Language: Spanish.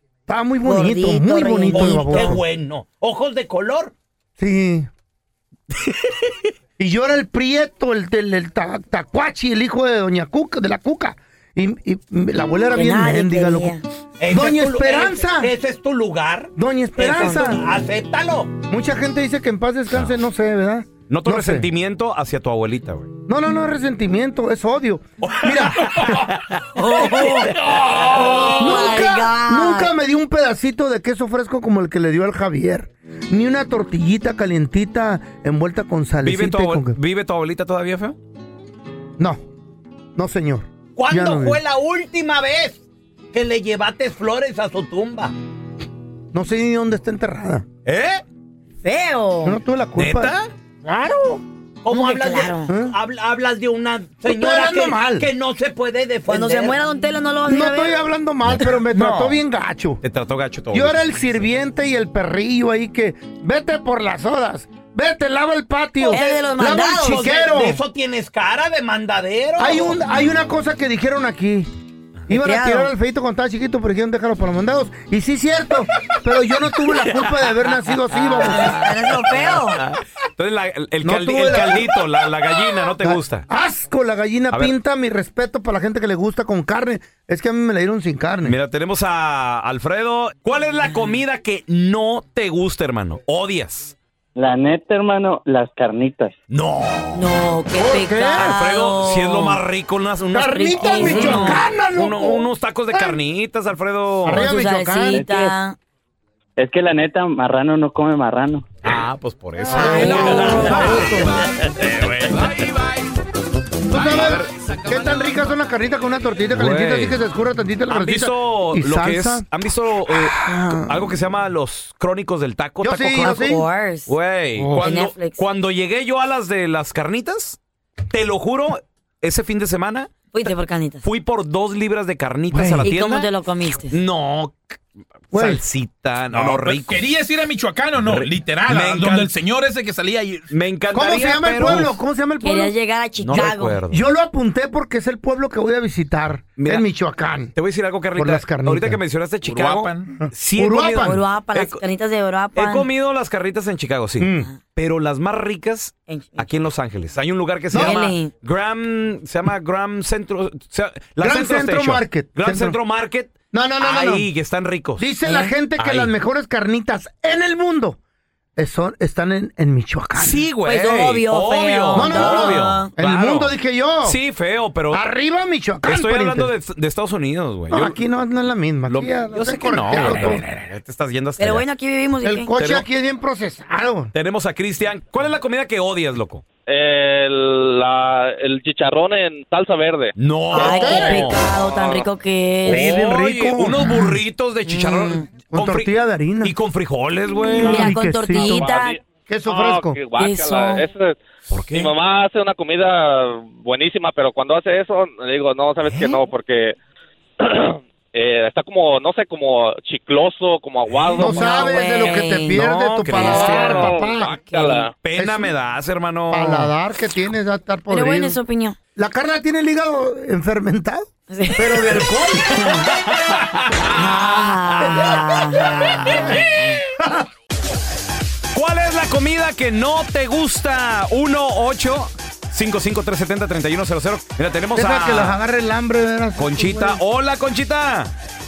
Estaba muy bonito, Gordito, muy bonito el Oye, baboso. Qué bueno. Ojos de color. Sí. y yo era el prieto, el, del el ta- tacuachi, el hijo de Doña Cuca, de la Cuca. Y, y la abuela era Mm, Que bien nadie mendiga, loco. quería. Ese Doña es tu lu- Esperanza. ese- ese es tu lugar. Doña Esperanza. Eso, acéptalo. Mucha gente dice que en paz descanse, no sé, ¿verdad? Noto No sé. resentimiento hacia tu abuelita, güey. No, no, no es resentimiento, es odio. Oh, Oh nunca, nunca me dio un pedacito de queso fresco como el que le dio al Javier. Ni una tortillita calientita envuelta con ¿Vive tu, salecita y abue- con... vive tu abuelita todavía, feo? No, no señor. ¿Cuándo Ya no vive. fue la última vez que le llevaste flores a su tumba? No sé ni dónde está enterrada. ¿Eh? Feo. Yo no tuve la culpa. ¿Neta? Claro. ¿Cómo hablas, claro? de, ¿Eh? habl- hablas de una estoy señora hablando que, mal. que no se puede defender? Cuando se muera don Telo no lo No estoy hablando mal, pero me trató bien gacho. Te trató gacho todo. Yo era el sirviente y el perrillo ahí que, vete por las sodas, vete, lava el patio, lava el chiquero. Pues De eso tienes cara de mandadero. Hay, un, hay una cosa que dijeron aquí. Iban a criado. tirar al feito cuando estaba chiquito, pero dijeron déjalo para los mandados. Y sí, cierto. Pero yo no tuve la culpa de haber nacido así, vamos. Ah, Eres lo feo. Entonces, la- el, el No caldi- tuve el la- Ah, caldito, la, la gallina, no te gusta. Asco, la gallina A ver. pinta. Mi respeto para la gente que le gusta con carne. Es que a mí me la dieron sin carne. Mira, tenemos a Alfredo. ¿Cuál es la comida que no te gusta, hermano? Odias. La neta, hermano, las carnitas. No. No, qué Alfredo, si es lo más rico, unas, unas Carnitas uno- michoacanas, loco. uno- unos tacos de carnitas, Alfredo. Es que la neta, marrano no come marrano. Ah, pues por eso. Eh, ¿Tú sabes qué tan ricas son las carnitas con una tortita calentita Güey. así que se escurra tantito la ¿Han tortita? visto ¿Y lo que es? salsa? ¿Han visto eh, algo que se llama los crónicos del taco? Yo taco sí, yo Chronicle? sí. Of course. Güey, Oh. cuando, De Netflix. cuando llegué yo a las de las carnitas, te lo juro, ese fin de semana. Fuiste por carnitas. Fui por dos libras de carnitas a la ¿Y tienda. cómo te lo comiste? No, salsita, no, no, rico. pues, ¿Querías ir a Michoacán o no? Literal, Me a encan- donde el señor ese que salía ahí. Me encantaría. ¿Cómo se llama el pero- pueblo? ¿Cómo se llama el pueblo? Querías llegar a Chicago. recuerdo. Yo lo apunté porque es el pueblo que voy a visitar en Michoacán. Te voy a decir algo, Carlita. Por las carnitas. Ahorita que mencionaste Chicago. Uruapan. Sí, he Uruapan. comido- Uruapan, las He co- carnitas de Uruapan. He comido las carritas en Chicago, sí. Pero las más ricas aquí en Los Ángeles. Hay un lugar que se No. llama Really? Graham, se llama Graham Centro, se- la Graham Centro, Centro Station. Market. Graham Centro. Centro, Market. No, no, no, no, Ahí, no. que están ricos. Dice la gente que Ahí. las mejores carnitas en el mundo son, están en, en Michoacán. Pues Sí, güey. No, no, no, no. En el mundo dije yo. Sí, feo, pero. Arriba Michoacán. Estoy pariente. hablando de, de Estados Unidos, güey. No, Yo- aquí no, no es la misma. lo- aquí ya yo sé está que no. corteado güey, todo. güey, güey, güey, Te estás yendo hasta Pero allá. bueno, aquí vivimos. ¿y El qué? coche Pero- aquí es bien procesado. Tenemos a Cristian. ¿Cuál es la comida que odias, loco? El, la- el chicharrón en salsa verde. No. Ay, qué Oh. pecado tan rico que es. Oye, Unos burritos de chicharrón. Mm, con, tortilla de harina. Y con frijoles, güey. Mira, con tortillita. Queso Ah, No, que guácala. Eso- Mi mamá hace una comida buenísima, pero cuando hace eso, le digo, no, sabes que no, porque eh, está como, no sé, como chicloso, como aguado. No sabes de lo que te pierde tu Ah, paladar, papá. Guácala. Pena me das, hermano. Paladar que tienes a estar podrido. bueno, es su opinión. La carne tiene el hígado enfermentado. Pero de Ah. alcohol. ¿Cuál es la comida que no te gusta? 1 8 370 3100 Mira, tenemos Deja a que las agarre el hambre, verás. Conchita. Hola, Conchita.